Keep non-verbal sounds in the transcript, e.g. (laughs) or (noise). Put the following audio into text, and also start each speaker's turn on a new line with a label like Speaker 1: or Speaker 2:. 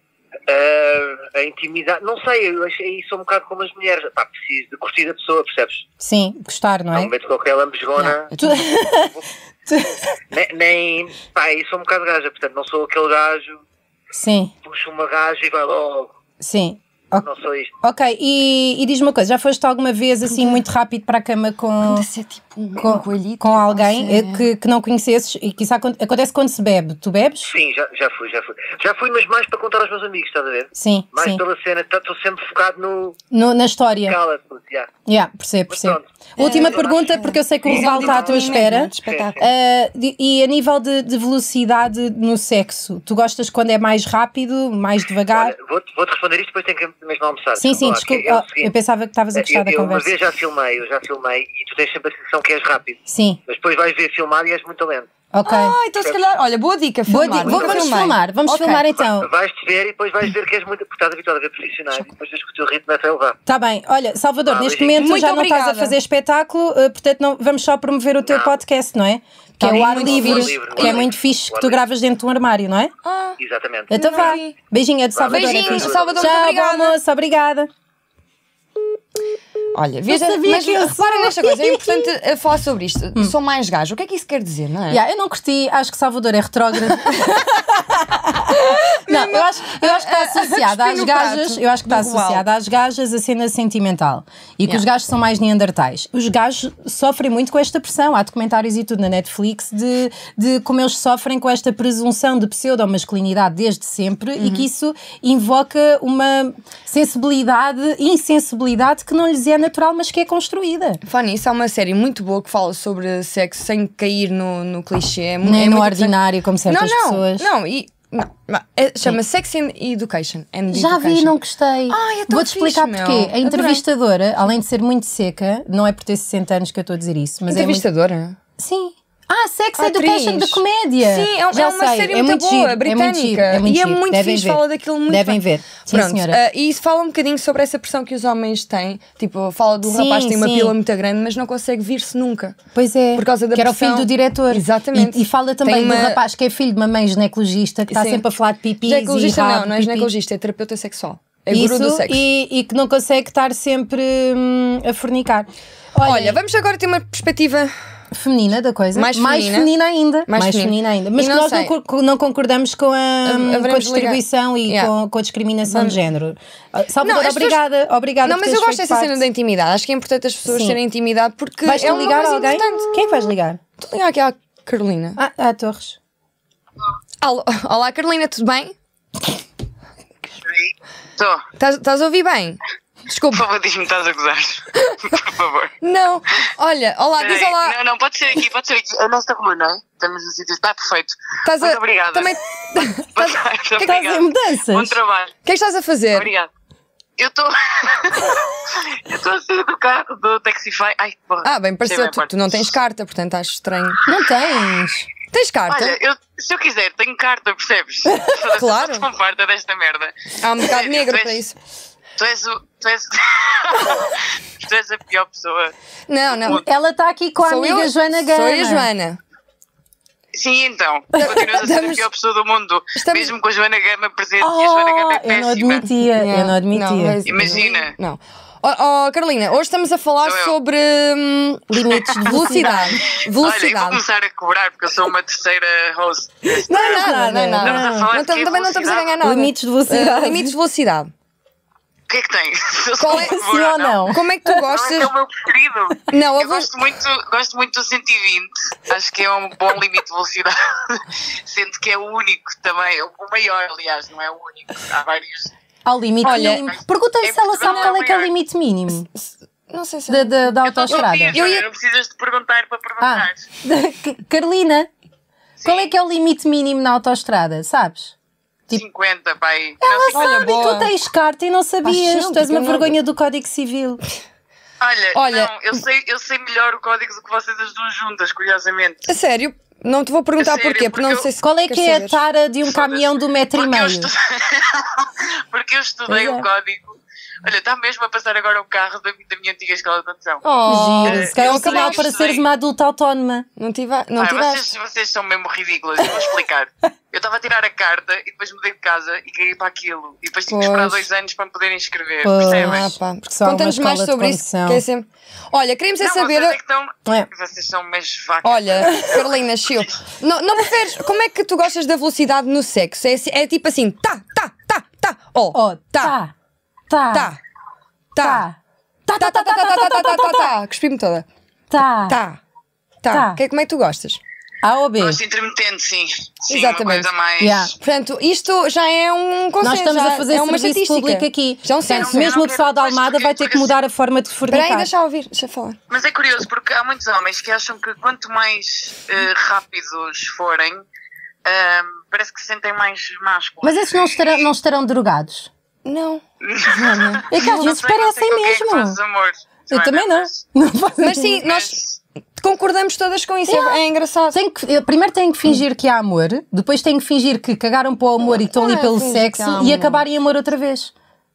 Speaker 1: Ah, a intimidade. Não sei, eu acho- aí sou um bocado como as mulheres. Pá, preciso de curtir a pessoa, percebes?
Speaker 2: Sim, gostar, não
Speaker 1: Não
Speaker 2: é?
Speaker 1: me meto com aquela lambisgona.
Speaker 2: Tu-
Speaker 1: Nem, nem. Pá, aí sou um bocado gaja, portanto, não sou aquele gajo,
Speaker 2: sim,
Speaker 1: puxo uma gaja e vai logo.
Speaker 2: sim. Ok,
Speaker 1: Não sou isto.
Speaker 2: Ok, e, e diz-me uma coisa, já foste alguma vez assim muito rápido para a cama com.
Speaker 3: Deve ser tipo.
Speaker 2: com,
Speaker 3: coelhito,
Speaker 2: com alguém
Speaker 3: não sei.
Speaker 2: eh, que, que não conhecesses e que isso acon- acontece quando se bebe. Tu bebes?
Speaker 1: Sim, já, já fui, já fui. Já fui, mas mais para contar aos meus amigos, estás a ver?
Speaker 2: Sim,
Speaker 1: Mais
Speaker 2: sim.
Speaker 1: pela cena, tá- estou sempre focado no
Speaker 2: No- na história.
Speaker 1: cala-te, já.
Speaker 2: Yeah, percebo, percebo.
Speaker 1: pronto.
Speaker 2: Última
Speaker 1: Eh,
Speaker 2: pergunta, porque eu sei que o Val está à tua espera.
Speaker 3: Espetáculo.
Speaker 2: Ah, de- e a nível de, de velocidade no sexo, tu gostas quando é mais rápido, mais devagar?
Speaker 1: Olha, vou-te vou-te responder isto, depois tenho que mesmo almoçar.
Speaker 2: Ah. sim, sim,
Speaker 1: Vá,
Speaker 2: desculpa.
Speaker 1: que é o
Speaker 2: Oh, eu
Speaker 1: seguinte,
Speaker 2: pensava que estavas a gostar
Speaker 1: eu,
Speaker 2: da
Speaker 1: eu uma
Speaker 2: conversa.
Speaker 1: vez já filmei, eu já filmei e tu tens sempre a sensação que és rápido.
Speaker 2: Sim,
Speaker 1: Mas depois vais ver filmar e és muito lento.
Speaker 2: ok.
Speaker 3: Ah, então se calhar, olha, boa dica,
Speaker 2: Boa
Speaker 3: filmar.
Speaker 2: dica. Vou-
Speaker 3: Nunca
Speaker 2: Vamos
Speaker 3: filmei.
Speaker 2: filmar, vamos
Speaker 3: Ok.
Speaker 2: filmar então.
Speaker 1: Vais-te ver e depois vais ver que és muito. Porque estás habituado a ver profissionais e depois vês que o teu ritmo é para elevar.
Speaker 2: Está Tá bem, olha, Salvador,
Speaker 1: Ah,
Speaker 2: neste
Speaker 1: beijinho.
Speaker 2: momento
Speaker 3: Muito
Speaker 2: já não estás a
Speaker 3: obrigada.
Speaker 2: fazer espetáculo, eh, portanto não, vamos só promover o teu
Speaker 1: Não.
Speaker 2: podcast, não é? Que
Speaker 3: Tá
Speaker 2: é o
Speaker 3: bem,
Speaker 2: Ar
Speaker 3: muito
Speaker 2: Livre,
Speaker 3: fixe.
Speaker 2: que é muito fixe, que tu gravas dentro de um armário, não é?
Speaker 3: Ah,
Speaker 1: Exatamente.
Speaker 2: Então
Speaker 3: Não
Speaker 2: vá.
Speaker 3: vi.
Speaker 2: Beijinho, é do Salvador.
Speaker 3: Beijinho,
Speaker 2: é fixe.
Speaker 3: Salvador,
Speaker 2: Tchau,
Speaker 3: muito obrigada.
Speaker 2: bom almoço, obrigada.
Speaker 3: olha, veja,
Speaker 2: sabia
Speaker 3: mas
Speaker 2: que eu
Speaker 3: repara
Speaker 2: sou.
Speaker 3: nesta coisa, é importante eh, falar sobre isto. Sou mais gajo, o que é que isso quer dizer, não é?
Speaker 2: Yeah, eu não curti, acho que Salvador
Speaker 3: (laughs)
Speaker 2: é retrógrado. não, eu acho, eu acho que está associada às
Speaker 3: Cuspi no prato.
Speaker 2: gajas, eu acho que está
Speaker 3: Igual.
Speaker 2: associada às gajas a cena sentimental. E que
Speaker 3: Yeah.
Speaker 2: os gajos são mais neandertais. Os gajos sofrem muito com esta pressão. Há documentários e tudo na Netflix de, de como eles sofrem com esta presunção de pseudomasculinidade desde sempre e
Speaker 3: Uhum.
Speaker 2: que isso invoca uma sensibilidade, insensibilidade que não lhes é natural, mas que é construída.
Speaker 3: Fani, isso há uma série muito boa que fala sobre sexo sem cair no, no clichê. É mu-
Speaker 2: Nem
Speaker 3: é
Speaker 2: no
Speaker 3: muito
Speaker 2: ordinário, como
Speaker 3: interessante.
Speaker 2: certas
Speaker 3: não, não,
Speaker 2: pessoas.
Speaker 3: Não, e. Não, mas, é- chama-se Sex and Education. and
Speaker 2: Já vi,
Speaker 3: Education.
Speaker 2: não gostei.
Speaker 3: Ai, é tão
Speaker 2: Vou-te
Speaker 3: fixe,
Speaker 2: explicar
Speaker 3: meu.
Speaker 2: porquê. A
Speaker 3: Adorei.
Speaker 2: entrevistadora, além de ser muito seca, não é por ter 60 anos que eu estou a dizer isso, mas é muito...
Speaker 3: Entrevistadora.
Speaker 2: Sim. Ah, Sex
Speaker 3: Atriz.
Speaker 2: Education de comédia.
Speaker 3: Sim, é, um-
Speaker 2: Já
Speaker 3: é uma
Speaker 2: sei.
Speaker 3: série
Speaker 2: é
Speaker 3: muito,
Speaker 2: muito
Speaker 3: boa,
Speaker 2: giro,
Speaker 3: britânica.
Speaker 2: É muito giro, é muito
Speaker 3: e é
Speaker 2: giro.
Speaker 3: muito
Speaker 2: Devem
Speaker 3: fixe,
Speaker 2: ver.
Speaker 3: fala daquilo muito
Speaker 2: Devem
Speaker 3: bem.
Speaker 2: ver. Sim,
Speaker 3: Pronto,
Speaker 2: senhora.
Speaker 3: ah, e isso fala um bocadinho sobre essa pressão que os homens têm. Tipo, fala do
Speaker 2: Sim,
Speaker 3: rapaz que tem uma
Speaker 2: sim.
Speaker 3: pila muito grande, mas não consegue vir-se nunca.
Speaker 2: Pois é,
Speaker 3: Por causa da
Speaker 2: que era o
Speaker 3: pressão.
Speaker 2: filho do diretor.
Speaker 3: Exatamente.
Speaker 2: E, e fala também
Speaker 3: Tem
Speaker 2: do
Speaker 3: uma-
Speaker 2: rapaz que é filho de uma mãe ginecologista que está
Speaker 3: Sim.
Speaker 2: sempre a falar de pipi.
Speaker 3: Ginecologista não, não é ginecologista, é terapeuta sexual. É guru do
Speaker 2: Isso,
Speaker 3: sexo.
Speaker 2: E, e que não consegue estar sempre hum, a fornicar.
Speaker 3: Olha, vamos agora ter uma perspectiva
Speaker 2: feminina da coisa.
Speaker 3: Mais feminina.
Speaker 2: ainda. Mais,
Speaker 3: Mais feminina.
Speaker 2: feminina. ainda. Mas
Speaker 3: E
Speaker 2: que
Speaker 3: não
Speaker 2: nós não,
Speaker 3: sei. Hum,
Speaker 2: cor- não concordamos com a,
Speaker 3: Haveremos
Speaker 2: com a
Speaker 3: de
Speaker 2: distribuição e
Speaker 3: ligar. Yeah.
Speaker 2: com, com a discriminação de género. Ah, Salvador,
Speaker 3: as pessoas-
Speaker 2: obrigada. Obrigada
Speaker 3: Não,
Speaker 2: por
Speaker 3: mas
Speaker 2: teres
Speaker 3: eu gosto
Speaker 2: feito
Speaker 3: dessa cena
Speaker 2: parte.
Speaker 3: da intimidade. Acho que é importante as pessoas
Speaker 2: Sim.
Speaker 3: terem intimidade porque
Speaker 2: Vais-te
Speaker 3: é uma
Speaker 2: ligar a
Speaker 3: coisa
Speaker 2: alguém?
Speaker 3: importante.
Speaker 2: Quem é que vais ligar?
Speaker 3: Estou a ligar aqui à Carolina.
Speaker 2: Ah, ah, Torres.
Speaker 3: Alô- Olá, Carolina, tudo bem?
Speaker 4: Estou.
Speaker 3: Estás- Estás a ouvir bem?
Speaker 4: Por
Speaker 3: Desculpa.
Speaker 4: favor, diz-me estás a gozar. (laughs) Por favor.
Speaker 3: Não. Olha, olá, diz
Speaker 4: Peraí.
Speaker 3: olá.
Speaker 4: Não, não, pode ser aqui, pode ser aqui. É nesta rua, não é? Estamos no sítio. Está perfeito.
Speaker 3: Estás a.
Speaker 4: Muito obrigada. (laughs)
Speaker 3: Também.
Speaker 4: Boa
Speaker 3: Estás... O
Speaker 4: tarde,
Speaker 2: Estás
Speaker 4: obrigada.
Speaker 2: em
Speaker 4: Bom
Speaker 2: mudanças?
Speaker 4: trabalho.
Speaker 3: que é que estás a fazer?
Speaker 4: Obrigada. Eu estou. (laughs) Eu estou a sair do carro do Taxify. Ai, porra.
Speaker 3: Ah, bem,
Speaker 4: Chega
Speaker 3: pareceu.
Speaker 4: à
Speaker 3: Tu,
Speaker 4: porta.
Speaker 3: tu não tens carta, portanto acho estranho.
Speaker 2: Não tens.
Speaker 3: Tens carta?
Speaker 4: Olha, eu, se eu quiser, tenho carta, percebes?
Speaker 3: Claro.
Speaker 4: Estou farta desta merda.
Speaker 3: Há um bocado
Speaker 4: (laughs) sério,
Speaker 3: negro
Speaker 4: tens-
Speaker 3: para isso.
Speaker 4: Tu és o. Tu és. (laughs) tu és a pior pessoa.
Speaker 3: Não, não.
Speaker 2: Ela está aqui com a
Speaker 3: Sou
Speaker 2: amiga
Speaker 3: eu,
Speaker 2: Joana Gama.
Speaker 3: Sou eu, e a Joana.
Speaker 4: Sim, então. Continuas a ser
Speaker 3: Estamos-
Speaker 4: a pior pessoa do mundo.
Speaker 3: estamos-
Speaker 4: Mesmo com a Joana Gama presente. e a Joana Gama
Speaker 2: Oh, eu não
Speaker 4: é péssima.
Speaker 2: admitia. Eu não admitia.
Speaker 3: mas-
Speaker 4: Imagina.
Speaker 3: Não. Oh, oh, Carolina, hoje estamos a falar
Speaker 4: Sou eu.
Speaker 3: sobre hum, limites de velocidade.
Speaker 4: Olha, eu vou
Speaker 3: velocidade.
Speaker 4: começar a cobrar porque eu sou uma terceira host.
Speaker 3: Não é nada,
Speaker 2: nada,
Speaker 3: não é nada.
Speaker 2: não. Estamos
Speaker 4: a falar
Speaker 3: Não
Speaker 4: de quê?
Speaker 3: tam- também não estamos a ganhar
Speaker 4: Velocidade?
Speaker 3: nada.
Speaker 2: Limites de velocidade.
Speaker 3: Eh, limites de velocidade.
Speaker 4: O que é que tens? (laughs) Eu sou
Speaker 3: Qual é-
Speaker 4: a favor
Speaker 2: Sim ou não?
Speaker 3: Como é que tu
Speaker 4: Qual é que
Speaker 3: gostas?
Speaker 4: é o meu preferido?
Speaker 3: Não,
Speaker 4: Eu
Speaker 3: eu vou-
Speaker 4: gosto muito, gosto muito do 120, acho que é um bom limite de velocidade, (laughs) sendo que é o único também, é o maior, aliás, não é o único. Há vários.
Speaker 2: Ao limite
Speaker 3: Olha,
Speaker 2: mínimo. Perguntei
Speaker 4: é
Speaker 2: se ela sabe
Speaker 4: possível
Speaker 2: qual é que é o
Speaker 4: maior.
Speaker 2: limite mínimo
Speaker 3: Não sei se. é
Speaker 2: da, da, da
Speaker 4: Eu sou
Speaker 2: autoestrada.
Speaker 4: diva,
Speaker 3: Eu ia-
Speaker 4: Não precisas de perguntar para
Speaker 2: Ah,
Speaker 4: perguntar.
Speaker 2: C- (laughs) Carolina, qual é que é o limite mínimo na autoestrada, sabes? tipo-
Speaker 4: 50, pai.
Speaker 2: Ela
Speaker 4: Não,
Speaker 2: sabe,
Speaker 3: Olha,
Speaker 2: e tu
Speaker 3: boa.
Speaker 2: tens carta e não
Speaker 3: Faz
Speaker 2: sabias,
Speaker 3: sempre,
Speaker 2: tu és
Speaker 3: que
Speaker 2: uma
Speaker 3: eu não-
Speaker 2: vergonha do Código Civil.
Speaker 4: Olha,
Speaker 3: Olha-
Speaker 4: não, eu sei, eu sei melhor o código do que vocês as duas juntas, curiosamente.
Speaker 3: A sério, não te vou perguntar
Speaker 4: A sério,
Speaker 3: porquê, porque não
Speaker 4: porque eu-
Speaker 3: sei se.
Speaker 2: Qual é que
Speaker 3: queres
Speaker 2: é a
Speaker 3: saber.
Speaker 2: tara de um caminhão do metro e
Speaker 4: Porque eu
Speaker 2: meio?
Speaker 4: estudei, (laughs) porque eu estudei
Speaker 2: Pois é.
Speaker 4: o código. Olha, está mesmo a passar agora o carro da, da minha antiga escola de condução.
Speaker 3: Oh,
Speaker 2: Giro,
Speaker 4: Eh,
Speaker 2: se calhar é um
Speaker 4: eu sei,
Speaker 2: sinal
Speaker 4: eu
Speaker 2: para
Speaker 4: sei.
Speaker 2: seres uma adulta autónoma.
Speaker 3: não tiva- não
Speaker 4: Ah,
Speaker 3: tiraste.
Speaker 4: vocês, vocês são mesmo ridículas, eu vou explicar. eu estava a tirar a carta e depois mudei de casa e caí para aquilo. E depois tive que esperar
Speaker 3: Pois.
Speaker 4: dois anos para me poderem inscrever.
Speaker 2: Pois.
Speaker 4: Percebem?
Speaker 3: Ah, pá.
Speaker 2: Porque só há uma
Speaker 3: Conta-nos mais
Speaker 2: escola de
Speaker 3: sobre isso.
Speaker 2: condução.
Speaker 3: que é sempre- Olha, queremos é
Speaker 4: Não,
Speaker 3: saber.
Speaker 4: vocês, é que estão...
Speaker 2: É.
Speaker 4: vocês são umas vacas.
Speaker 3: Olha, Carolina, chill. Não, não preferes. Como é que tu gostas da velocidade no sexo? É, assim- é tipo assim, tá, tá, tá, tá. Oh,
Speaker 2: Oh,
Speaker 3: tá,
Speaker 2: tá,
Speaker 3: tá,
Speaker 2: tá, tá,
Speaker 3: tá, tá, tá, tá, tá, tá, tá, tá, tá, tá, tá. Cuspi-me toda.
Speaker 2: tá,
Speaker 3: Tá, Tá.
Speaker 2: Tá.
Speaker 3: Que é- como é que tu gostas?
Speaker 2: A ou B?
Speaker 4: Gosto intermitente, sim. sim
Speaker 3: Exatamente.
Speaker 4: Uma coisa mais.
Speaker 2: Yeah.
Speaker 3: Portanto, isto já é um consenso.
Speaker 2: Nós estamos
Speaker 3: já
Speaker 2: a fazer
Speaker 3: é uma
Speaker 2: serviço
Speaker 3: estatística.
Speaker 2: público aqui.
Speaker 3: Já é um
Speaker 2: Portanto,
Speaker 3: censo.
Speaker 2: mesmo o
Speaker 4: Não,
Speaker 2: pessoal da
Speaker 4: mas
Speaker 2: Almada vai ter que mudar a forma de
Speaker 3: Espera aí,
Speaker 2: fornicar.
Speaker 3: deixa eu ouvir, deixa eu falar.
Speaker 4: Mas é curioso porque há muitos homens que acham que quanto mais eh, rápidos forem, ahm, parece que se sentem mais másculos.
Speaker 2: Mas é esses não estarão, não estarão drogados.
Speaker 3: Não.
Speaker 2: É que às
Speaker 4: Não
Speaker 2: vezes
Speaker 4: sei, não sei
Speaker 2: parecem
Speaker 4: com quem é que
Speaker 2: mesmo.
Speaker 4: fazes amor,
Speaker 2: Eu
Speaker 4: Joana,
Speaker 2: também não.
Speaker 4: mas-
Speaker 2: Não fazem
Speaker 3: Mas sim, nós
Speaker 4: mas-
Speaker 3: concordamos todas com isso. é- É engraçado.
Speaker 2: Tem que, eh, primeiro têm que
Speaker 3: Hum.
Speaker 2: fingir que há amor, depois têm que fingir que cagaram para o amor e que estão ali
Speaker 3: Ah,
Speaker 2: pelo
Speaker 3: fingir
Speaker 2: sexo
Speaker 3: que há
Speaker 2: e
Speaker 3: amor.
Speaker 2: acabarem em amor outra vez.